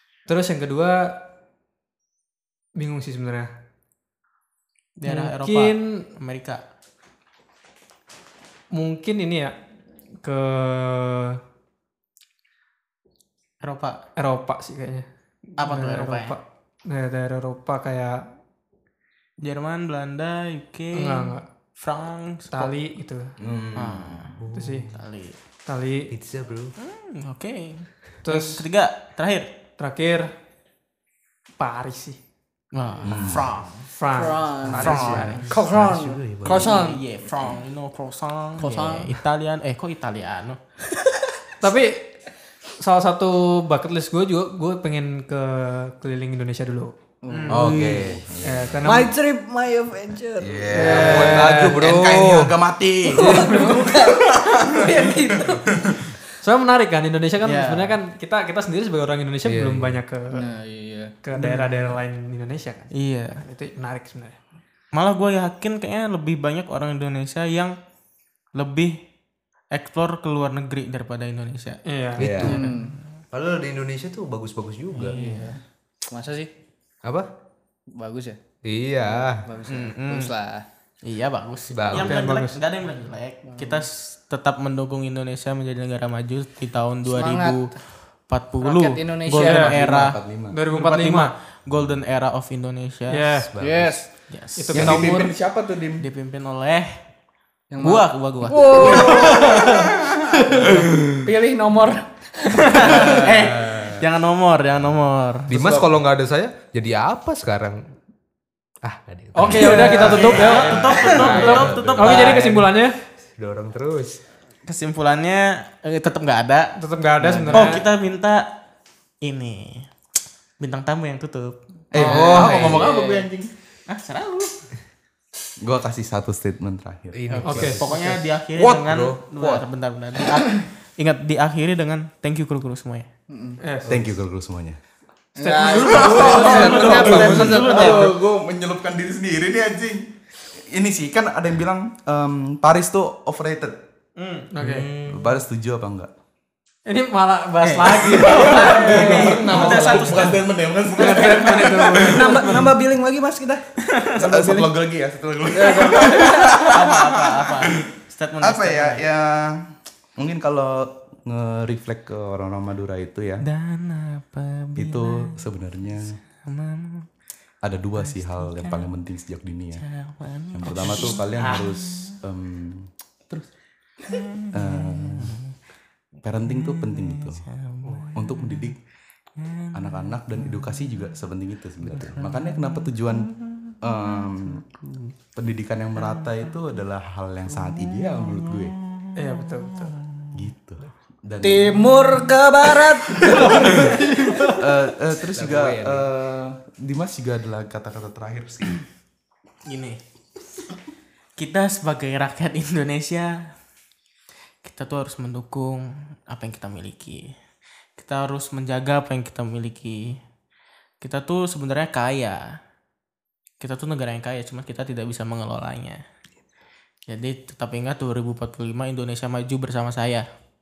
Terus yang kedua bingung sih sebenarnya. Daerah Eropa, Mungkin Amerika. mungkin ini ya ke Eropa. Eropa sih kayaknya. Apa tuh Daerah Eropa? ya? Daerah, daerah Eropa kayak Jerman, Belanda, UK, enggak enggak France, Itali gitu. Hmm. Itu sih Itali. Itali. Pizza bro. Hmm, Oke. Terus Ketiga, terakhir. terakhir Paris sih. Wah, France. France. Croissant. Croissant. Iya, France, you know, croissant. Croissant. Yeah, Italian, eh kok Italiano? Tapi salah satu bucket list gue juga gue pengen ke keliling Indonesia dulu. Oke. Eh, karena My trip, my adventure. Buat baju bro. Eh, ini agak mati. soalnya menarik kan Indonesia kan Iya. sebenarnya kan kita kita sendiri sebagai orang Indonesia belum banyak ke Nah, iya. ke daerah-daerah lain Indonesia kan. Iya. Itu menarik sebenarnya. Malah gue yakin kayaknya lebih banyak orang Indonesia yang lebih explore ke luar negeri daripada Indonesia. Iya. Itu. Padahal di Indonesia tuh bagus-bagus juga. Masa sih? Apa? Bagus ya? Iya. Bagus. ya? Bagus lah. Iya bagus. Hmm. Bagus. Yang jelek, bagus. Gak ada yang jelek. Kita s- tetap mendukung Indonesia menjadi negara maju di tahun 2040. Rakyat Indonesia. Golden era. Iya. 2045. Golden era of Indonesia. Ya. Yes. Yes. Itu kita umur siapa tuh Dim? Dipimpin oleh gua, gua, gua. Pilih nomor. eh, jangan nomor, jangan nomor. Dimas kalau nggak ada saya jadi apa sekarang? Ah, ada. yang Oke, udah kita tutup ya. Tutup, tutup, tutup, tutup. Oke, jadi kesimpulannya dorong terus. kesimpulannya eh, tetap nggak ada. tetap gak ada sebenarnya. Oh kita minta ini bintang tamu yang tutup. iya. Eh, oh, Ngomong apa gue anjing? Ah, serah lu. Gue kasih satu statement terakhir. Oke. Pokoknya diakhiri dengan bentar, bentar, bentar. Di- ingat diakhiri dengan thank you kru-kru semuanya. Eh, Thank you kru-kru semuanya. Ya, Aduh, gue menyelupkan diri sendiri nih anjing. Ini sih kan ada yang bilang em, Paris tuh overrated. Oke. Hmm. Paris setuju apa enggak? Ini malah bahas lagi. Ada satu Bukan statement ya, bukan bukan nambah nambah billing lagi mas kita Satu satu lagu lagi ya, satu lagu lagi. apa-apa. Statement Apa ya? Ya mungkin kalau nge-reflect ke orang-orang Madura itu ya, dan apa Iya. itu sebenarnya ada dua sih hal yang paling penting sejak dini ya. Iya. Yang Ah. pertama tuh kalian harus terus eh, parenting tuh penting itu untuk mendidik Hmm. anak-anak dan edukasi juga sepenting itu sebenarnya. Makanya kenapa tujuan Hmm. em, pendidikan yang merata itu adalah hal yang sangat ideal menurut gue. Iya, betul, betul. Gitu. Dan timur ke barat eh, eh, terus juga eh, Dimas juga adalah kata-kata terakhir sih. gini kita sebagai rakyat Indonesia kita tuh harus mendukung apa yang kita miliki kita harus menjaga apa yang kita miliki kita tuh sebenarnya kaya kita tuh negara yang kaya cuma kita tidak bisa mengelolanya jadi tetap ingat 2045 Indonesia maju bersama saya